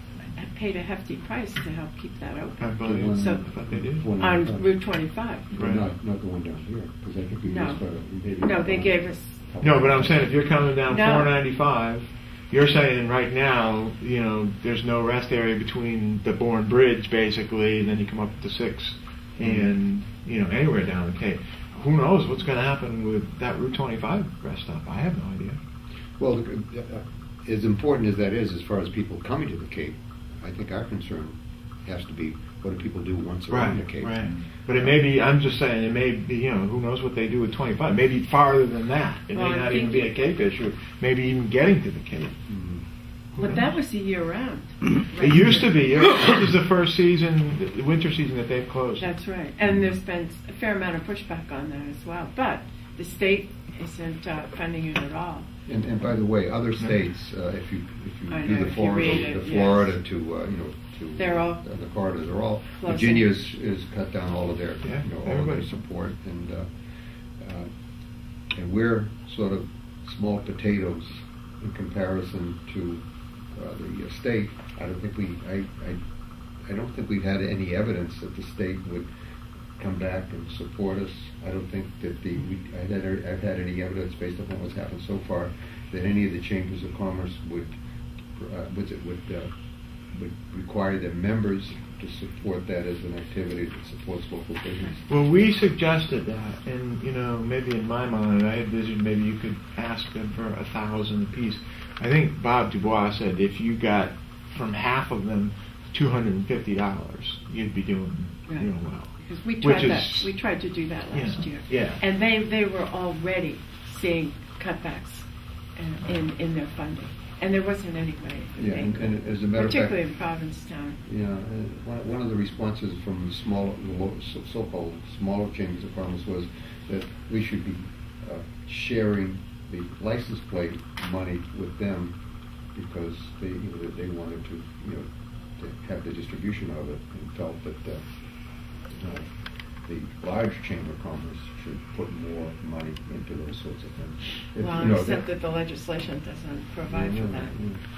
paid a hefty price to help keep that open I believe. So- I thought they did. One on at a time. Route 25. But Not, not the one down here, because I think we No. used, uh, maybe. No, they gave us. No, but I'm saying if you're coming down No. 495, you're saying right now, you know, there's no rest area between the Bourne Bridge basically, and then you come up to six, and you know anywhere down the Cape. Who knows what's going to happen with that Route 25 rest stop? I have no idea. Well, look, uh, uh, as important as that is, as far as people coming to the Cape, I think our concern has to be, what do people do once around the Cape? right. But it may be. I'm just saying it may be. You know, who knows what they do with 25? Maybe farther than that. It Well, I may not even think- be a Cape issue. Maybe even getting to the Cape. Mhm. But that was the year round. It used to be. This is the first season, the winter season that they've closed. That's right. And there's been a fair amount of pushback on that as well. But the state isn't uh, funding it at all. And, and by the way, other states, uh, if you, if I you do know, the if you read Florida, it, the yes. Florida to, uh, you know, to. They're all uh, The corridors are all, closing. Virginia's is cut down all of their, Yeah, you know, all of their everybody. support and, uh, uh, and we're sort of small potatoes in comparison to uh, the uh, state. I don't think we, I, I, I don't think we've had any evidence that the state would come back and support us. I don't think that the, we, I had, I've had any evidence based upon what's happened so far that any of the chambers of commerce would, uh, would, would, uh, would require their members to support that as an activity that supports local business. Well, we suggested that, and you know, maybe in my mind, I envisioned maybe you could ask them for a thousand apiece. I think Bob Dubois said if you got from half of them two hundred and fifty dollars, you'd be doing Right. you know well. Because we Which tried is- that. We tried to do that last Yeah, year. yeah. And they, they were already seeing cutbacks uh, in, in their funding. And there wasn't any way. that Yeah, they and- could- and as a matter of fact- Particularly in Provincetown. Yeah, and one, one of the responses from the smaller, the lo- so- so-called smaller chambers of commerce was that we should be uh, sharing the license plate money with them because they, you know, they wanted to, you know, to have the distribution of it and felt that, uh, uh, the large chamber of commerce should put more money into those sorts of things. If- you Well, know, except that the legislation doesn't provide for that.